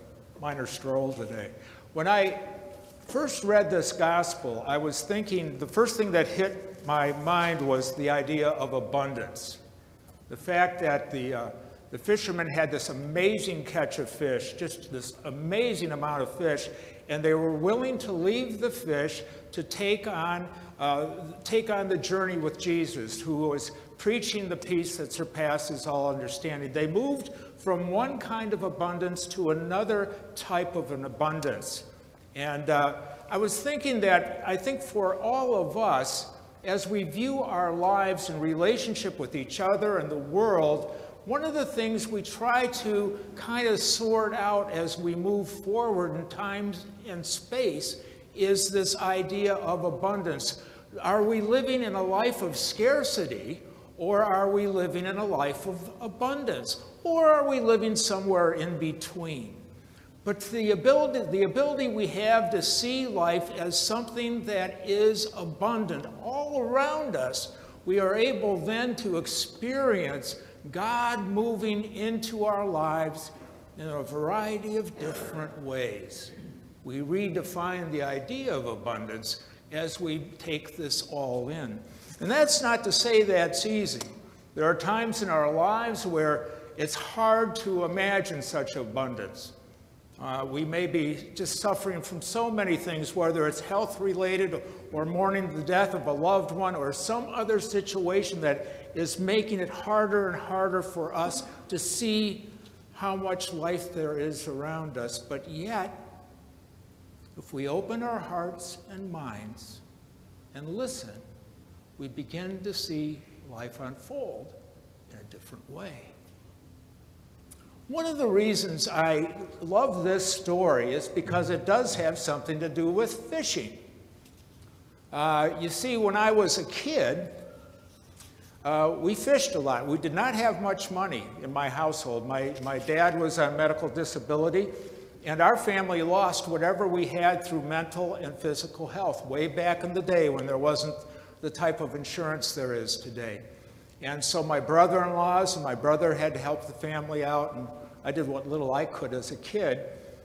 minor stroll today. When I first read this gospel, I was thinking the first thing that hit my mind was the idea of abundance. The fact that the, uh, the fishermen had this amazing catch of fish, just this amazing amount of fish, and they were willing to leave the fish to take on, uh, take on the journey with Jesus, who was preaching the peace that surpasses all understanding. They moved from one kind of abundance to another type of an abundance. And uh, I was thinking that I think for all of us, as we view our lives in relationship with each other and the world, one of the things we try to kind of sort out as we move forward in time and space is this idea of abundance. Are we living in a life of scarcity or are we living in a life of abundance? Or are we living somewhere in between? But the ability, the ability we have to see life as something that is abundant all around us, we are able then to experience God moving into our lives in a variety of different ways. We redefine the idea of abundance as we take this all in. And that's not to say that's easy. There are times in our lives where it's hard to imagine such abundance. Uh, we may be just suffering from so many things, whether it's health related or mourning the death of a loved one or some other situation that is making it harder and harder for us to see how much life there is around us. But yet, if we open our hearts and minds and listen, we begin to see life unfold in a different way. One of the reasons I love this story is because it does have something to do with fishing. Uh, you see, when I was a kid, uh, we fished a lot. We did not have much money in my household. My, my dad was on medical disability, and our family lost whatever we had through mental and physical health way back in the day when there wasn't the type of insurance there is today. And so my brother-in-laws and my brother had to help the family out, and I did what little I could as a kid.